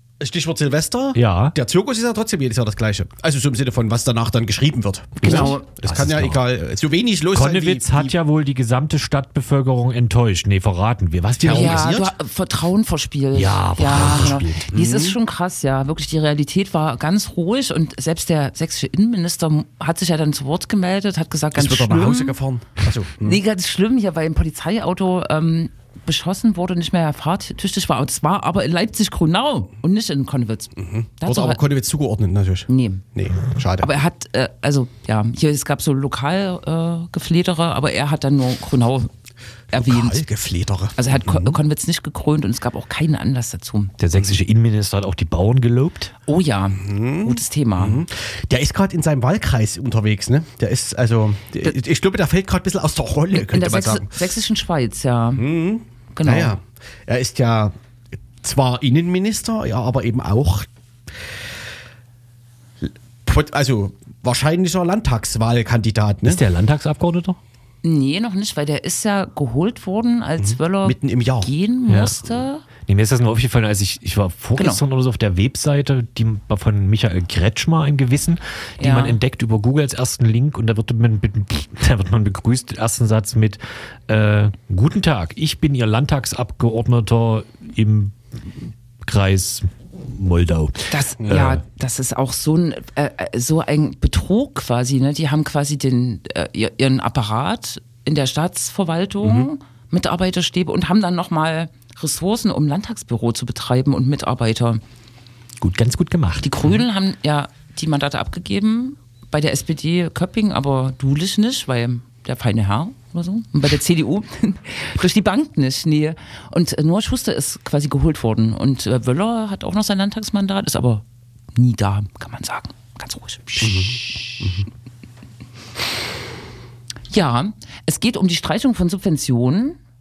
Stichwort Silvester. Ja. Der Zirkus ist ja trotzdem jedes Jahr das gleiche. Also so im Sinne von, was danach dann geschrieben wird. Genau. Es Das kann ist ja klar. egal, so wenig los Konnewitz sein wie, hat ja wohl die gesamte Stadtbevölkerung enttäuscht. Nee, verraten wir. Was die Ja, organisiert? du, Vertrauen verspielt. Ja, Vertrauen verspielt. Ja. genau. Mhm. Nee, es ist schon krass, ja. Wirklich, die Realität war ganz ruhig und selbst der sächsische Innenminister hat sich ja dann zu Wort gemeldet, hat gesagt, ganz Es wird doch schlimm. Hm. nach Hause gefahren. Also, Nee, ganz schlimm hier, weil ein Polizeiauto ähm, beschossen wurde, nicht mehr fahrtüchtig war. Und zwar aber in Leipzig-Grünau und nicht in Konwitz. Da hat's Mhm. wurde aber aber, Konnewitz zugeordnet natürlich. Also nee. Nee, schade. aber er hat, äh, also ja, hier es gab so Lokalgefledere, äh, Gefledere, aber er hat dann nur Grünau erwähnt. Kalkgefledere. Also er hat Kon Mhm. Konwitz nicht gekrönt und es gab auch keinen Anlass dazu. Der sächsische Innenminister hat auch die Bauern gelobt. Oh ja, Mhm. gutes Thema. Der ist gerade in seinem Wahlkreis unterwegs, ne? Der ist, also, ich glaube, der fällt gerade ein bisschen aus der Rolle, In könnte der man Sächs- sagen. Mhm. Ah sächsischen Schweiz, ja. Genau. Naja, er ist ja zwar Innenminister, ja, aber eben auch, pot- also wahrscheinlicher Landtagswahlkandidat, ne? Ist der Landtagsabgeordneter? Nee, noch nicht, weil der ist ja geholt worden, als Wöller Mhm. Mitten im Jahr. gehen Ja. musste. Nee, mir ist das nur aufgefallen, als ich, ich war vorgestern oder so auf der Webseite die von Michael Kretschmer, einem Gewissen, die Ja. man entdeckt über Google als ersten Link und da wird man, be- da wird man begrüßt, den ersten Satz mit äh, Guten Tag, ich bin Ihr Landtagsabgeordneter im Kreis Moldau. Das, Äh, ja, das ist auch so ein, äh, äh, so ein Betrug quasi. Ne? Die haben quasi den, äh, ihr- ihren Apparat in der Staatsverwaltung, Mitarbeiterstäbe und haben dann nochmal Ressourcen, um Landtagsbüro zu betreiben und Mitarbeiter. Gut, ganz gut gemacht. Die Grünen haben ja die Mandate abgegeben, bei der SPD Köpping, aber Dulich nicht, weil der feine Herr oder so. Und bei der CDU durch die Bank nicht, nee. Und äh, nur Schuster ist quasi geholt worden. Und äh, Wöller hat auch noch sein Landtagsmandat, ist aber nie da, kann man sagen. Ganz ruhig. Ja, es geht um die Streichung von Subventionen.